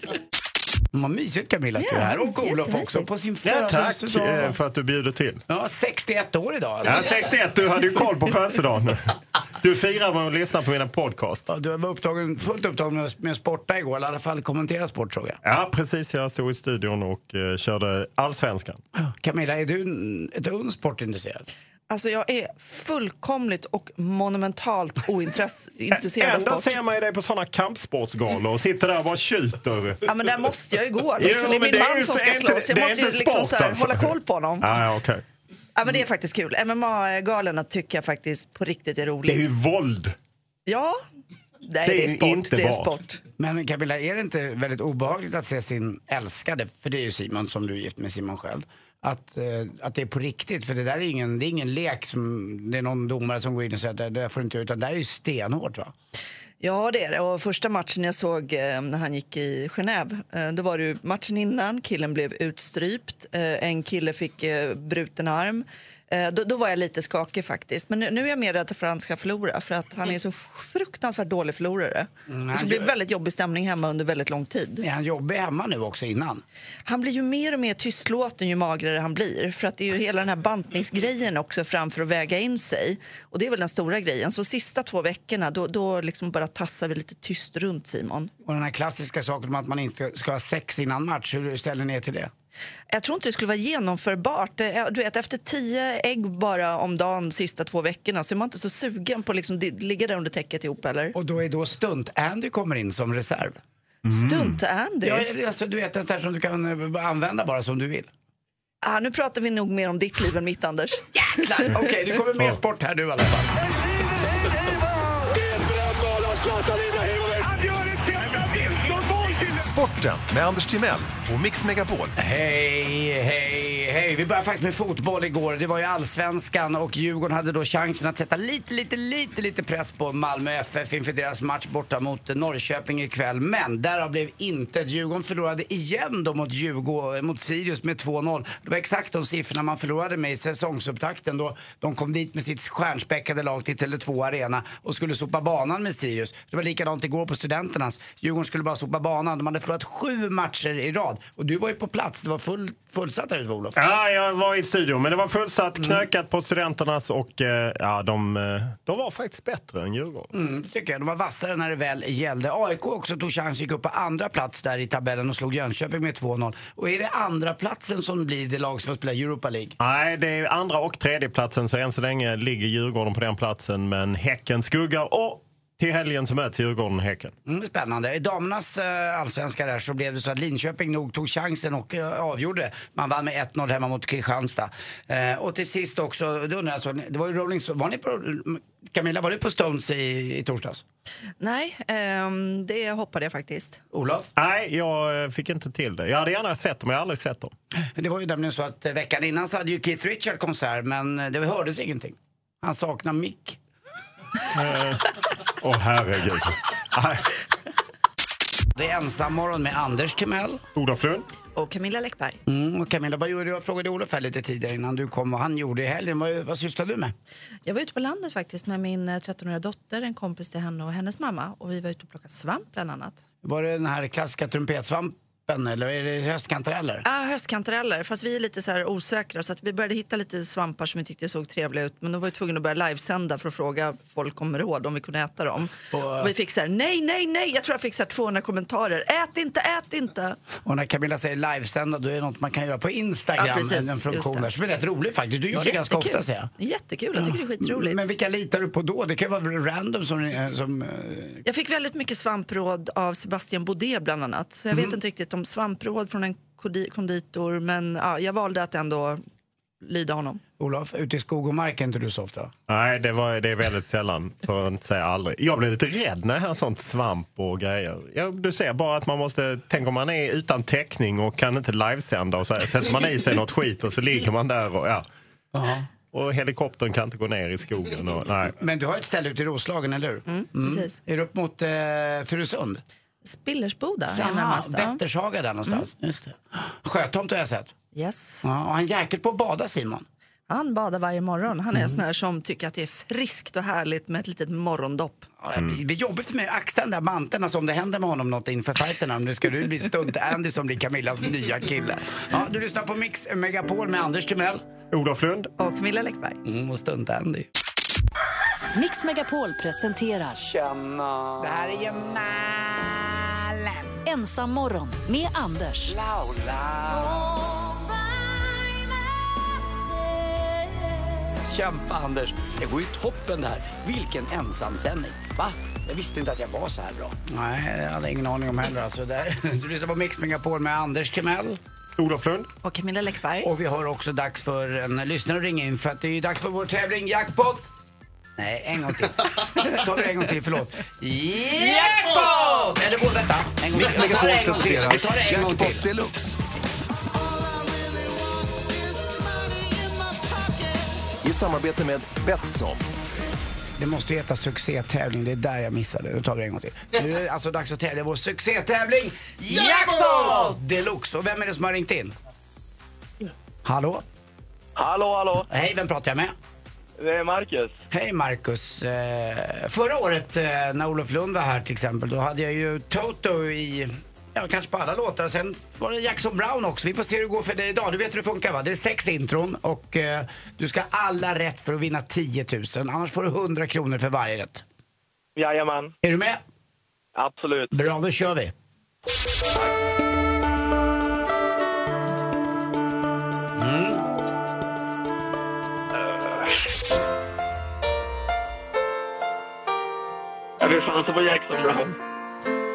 Vad mysigt Camilla att du är Ja, här. Och Olof jättemysigt. också på sin Ja, tack födelsedag. eh, Ja, för att du bjuder till. 61 år idag. Ja, Alltså. 61, du hade ju koll på födelsedagen. Du firar med att lyssna på mina podcast. Ja, du var upptagen, fullt upptagen med att- med att sporta igår. Eller i alla fall kommentera sport såg jag. Ja, precis. Jag stod i studion och eh, körde allsvenskan. Camilla, är du en- ett uns sportintresserad? Alltså jag är fullkomligt och monumentalt ointresserad av Ändå sport. ser man ju dig på sådana kampsportsgalor och sitter där och bara tjuter. Ja, men där måste jag ju gå. Liksom. det men är det min är ju man som så ska ändå- slåss. Jag det är måste ju inte liksom sport, så här, alltså. hålla koll på honom. Ah, ja, okej. Ja, men det är faktiskt kul. MMA-galorna tycker jag faktiskt på riktigt Det är är roligt. ju våld. Ja, Nej, Det det är är sport. inte det är bra. sport. Men Camilla, är det inte väldigt obehagligt att se sin älskade, för det är ju Simon som du är gift med, Simon Sköld, att, eh, att det är på riktigt? För det där är ingen, det är ingen lek som det är någon domare som går in och säger att det där får du inte göra", utan det där är ju stenhårt va? Ja, det är det. Och första matchen jag såg eh, när han gick i Genève, eh, då var det ju matchen innan. Killen blev utstrypt. Eh, en kille fick eh, bruten arm. Eh, då, då var jag lite skakig faktiskt. Men nu, nu är jag mer rädd för att han ska förlora för att han är så fruktansvärt dålig förlorare. han så det blir gör- väldigt jobbig stämning hemma under väldigt lång tid. Är han jobbig hemma nu också innan? Han blir ju mer och mer tystlåten ju magrare han blir. För att det är ju hela den här bantningsgrejen också framför att väga in sig. Och det är väl den stora grejen. Så sista två veckorna då, då liksom bara tassar vi lite tyst runt Simon. Och den här klassiska saken om att man inte ska ha sex innan match, hur ställer ni er till det? Jag tror inte det skulle vara genomförbart. Det är- Du vet, efter tio ägg bara om dagen sista två veckorna så är man inte så sugen på att liksom di- ligga där under täcket ihop eller? Och då är då stunt-Andy kommer in som reserv. Stunt-Andy. Ja, alltså, du vet en sån här som du kan eh, använda bara som du vill. Ah, nu pratar vi nog mer om ditt liv än mitt, Anders. Jäklar! Okej, du kommer med sport här nu i alla fall. Sporten med Anders Timell och Mix Megapol. Hej, hej, hej. Vi började faktiskt med fotboll igår. Det var ju allsvenskan och Djurgården hade då chansen att sätta lite, lite, lite, lite press på Malmö FF inför deras match borta mot Norrköping ikväll. Men därav blev intet. Djurgården förlorade igen då mot, Djurgården, mot Sirius med 2-0. Det var exakt de siffrorna man förlorade med i säsongsupptakten då de kom dit med sitt stjärnspäckade lag till Tele2 Arena och skulle sopa banan med Sirius. Det var likadant igår på Studenternas. Djurgården skulle bara sopa banan. De hade förlorat sju matcher i rad. Och du var ju på plats. Det var full, fullsatt där ute, Olof. Ja, jag var i studion, men det var fullsatt, knökat på studenternas och eh, ja, de, eh, de var faktiskt bättre än Djurgården. Mm, det tycker jag. De var vassare när det väl gällde. AIK också tog chans, gick upp på andra plats där i tabellen och slog Jönköping med 2-0. Och är det andra platsen som blir det lag som spelar Europa League? Nej, det är andra och tredje platsen så än så länge ligger Djurgården på den platsen, men Häcken skuggar och till helgen så möts Djurgården och Häcken. Mm, spännande. I damernas eh, allsvenska där så blev det så att Linköping nog tog chansen och eh, avgjorde. Man vann med 1-0 hemma mot Kristianstad. Eh, och till sist också, då undrar jag, så, det var ju Rolling Stones. Var ni på, Camilla, var du på Stones i, i torsdags? Nej, ehm, det hoppade jag faktiskt. Olof? Nej, jag eh, fick inte till det. Jag hade gärna sett dem, men jag har aldrig sett dem. Det var ju nämligen så att eh, veckan innan så hade ju Keith Richard konsert men eh, det hördes ingenting. Han saknar mick. Åh herregud. Nej. Det är ensam morgon med Anders Timell. Ola Flund? Och Camilla Läckberg. Mm, och Camilla, vad gjorde du? Jag frågade Olof här lite tidigare innan du kom vad han gjorde i helgen. Vad, vad sysslar du med? Jag var ute på landet faktiskt med min eh, 13-åriga dotter, en kompis till henne och hennes mamma. Och vi var ute och plockade svamp bland annat. Var det den här klassiska trumpetsvampen eller är det höstkantareller? Ah, höstkantareller, fast vi är lite så här osäkra så att vi började hitta lite svampar som vi tyckte såg trevliga ut. Men då var vi tvungna att börja livesända för att fråga folk om råd om vi kunde äta dem. Och- Och vi fick så här, nej, nej, nej, jag tror jag fick så här 200 kommentarer. Ät inte, ät inte. Och när Camilla säger livesända, då är det något man kan göra på Instagram. Ja, precis. en Just funktion det. där som är rätt rolig faktiskt. Du gör det ganska ofta ser jag. Jättekul, jag tycker det är skitroligt. Men vilka litar du på då? Det kan ju vara random som... eh, som eh, Jag fick väldigt mycket svampråd av Sebastian Baudet bland annat. Så jag vet inte riktigt om svampråd från en kodi- konditor men ja, jag valde att ändå lyda honom. Olof, ute i skog och mark är inte du så ofta? Nej, det, var, det är väldigt sällan, för att inte säga aldrig. Jag blir lite rädd när jag hör sånt svamp och grejer. Ja, du ser bara att man måste, tänk om man är utan täckning och kan inte livesända och så här, sätter man i sig något skit och så ligger man där och ja. Och helikoptern kan inte gå ner i skogen. Och, nej. Men du har ett ställe ute i Roslagen, eller hur? Mm, Mm. Precis. Är du upp mot eh, Furusund? Spillersboda är Jaha, närmast. ja. Mm, Vättershaga där någonstans. Just det. Sjötomt har jag sett. Yes. Ja, och han jäkligt på att bada, Simon. Han badar varje morgon. Han är en sån här som tycker att det är friskt och härligt med ett litet morgondopp. Ja, Det blir jobbigt för mig att axla den där manteln alltså, om det händer med honom något inför fighten. Om det ska du bli stunt-Andy som blir Camillas nya kille. Ja, du lyssnar på Mix Megapol med Anders Timell Olof Lund? Och Camilla Läckberg. mm, och stunt-Andy. Mix Megapol presenterar Det här är ju Malen. Ensam morgon med Anders. Kämpa Anders, det går ju toppen det här. Vilken ensamsändning. Va? Jag visste inte att jag var så här bra. Nej, jag hade ingen aning om heller. Alltså, där. Du lyssnar på Mix Megapol med Anders Timell. Olof Lund? Och Camilla Läckberg. Och vi har också dags för en lyssnare att ringa in för att det är ju dags för vår tävling Jackpot Nej, en gång till. Ta det en gång till, förlåt. Jackpot! Eller båda, vänta. En gång till. Vi tar det en gång till. Vi tar det en gång Jackpot till. deluxe. I samarbete med Betsson. Det måste ju heta succétävling, det är där jag missade. Nu tar vi det en gång till. Nu är det alltså dags att tävla i vår succétävling Jackpot! Deluxe. Och vem är det som har ringt in? Hallå? Hallå, hallå! Hej, vem pratar jag med? Det är Marcus. Hej Marcus. Eh, Förra året eh, när Olof Lund var här till exempel, då hade jag ju Toto i, ja kanske på alla låtar. Sen var det Jackson Brown också. Vi får se hur det går för dig idag. Du vet hur det funkar va? Det är sex intron och eh, du ska ha alla rätt för att vinna 10 000. Annars får du 100 kronor för varje rätt. Jajamän, Är du med? absolut. Bra, då kör vi. Jag vill chansa på Jackson Brown.